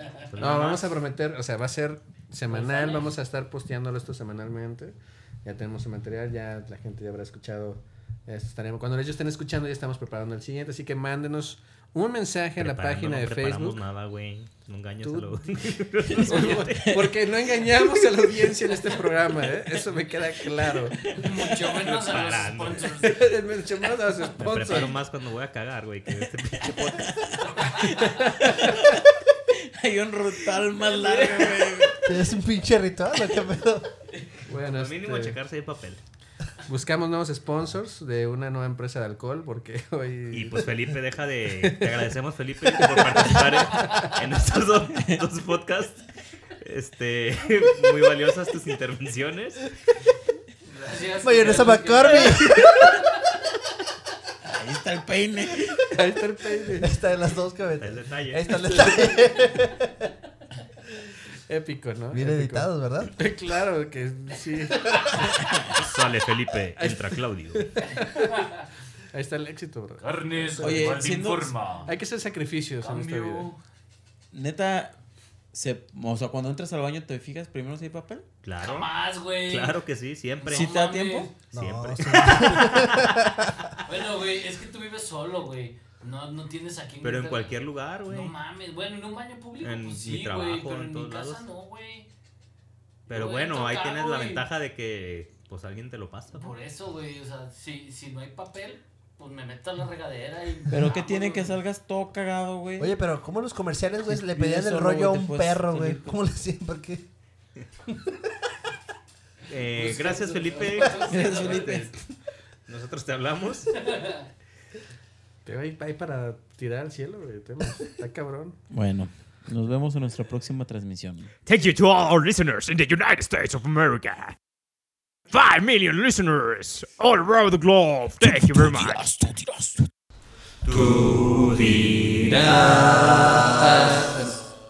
nada No, vamos más. Pues a prometer, o sea, va a ser semanal, vamos a estar posteándolo esto semanalmente. Ya tenemos el material, ya la gente ya habrá escuchado. esto. Estaremos, cuando ellos estén escuchando, ya estamos preparando el siguiente. Así que mándenos un mensaje en la Preparando, página no de preparamos Facebook. nada, güey. No engañes Tú- a los... Porque no engañamos a la audiencia en este programa, ¿eh? eso me queda claro. Mucho menos a los Parando. sponsors. Mucho más a los Me preparo sponsors. más cuando voy a cagar, güey, que este pinche podcast. Hay un rutal más largo, güey. Es un pinche ritual, ¿o qué pedo? Bueno, Mínimo este, checarse de papel. buscamos nuevos sponsors de una nueva empresa de alcohol porque Y hoy... pues Felipe, deja de... Te agradecemos, Felipe, por participar en, en estos dos, dos podcasts. Este, muy valiosas tus intervenciones. Gracias. Mayonesa Gracias. McCormick. Ahí está el peine. Ahí está el peine. Está en las dos cabezas. El Ahí detalle. está el detalle. Épico, ¿no? Bien Épico. editados, ¿verdad? Claro que sí. Sale Felipe, entra Claudio. Ahí está el éxito, bro. Carnes, Oye, Oye, siendo- informa. Hay que hacer sacrificios en esta vida. Cambio. Neta, se, o sea, cuando entras al baño, ¿te fijas primero si hay papel? Claro. Jamás, güey. Claro que sí, siempre. ¿Sí te da mames. tiempo? No, Siempre. sí. Bueno, güey, es que tú vives solo, güey. No, no tienes a quién Pero en gritarle. cualquier lugar, güey. No mames, bueno, en un baño público, En pues mi sí, trabajo, güey. Pero en en, mi todos casa lados. no, güey. Pero Güey, bueno, ahí tocado, tienes la güey. ventaja de que pues alguien te lo pasa. Por güey. eso, güey, o sea, si, si no hay papel, pues me meto a la regadera y... Pero ¿qué tiene que Vámonos. salgas todo cagado, güey? Oye, pero ¿cómo los comerciales, güey, Si le vives pedían el solo, rollo a güey, te un puedes perro, salir güey? con- ¿Cómo le hacían? ¿Por qué? Eh, gracias, Felipe. Gracias, Felipe. Nosotros te hablamos. Pero hay, hay para tirar al cielo, güey. temas. Está cabrón. Bueno, nos vemos en nuestra próxima transmisión. Thank you to all our listeners in the United States of America. Five million listeners all around the globe. Thank you very much.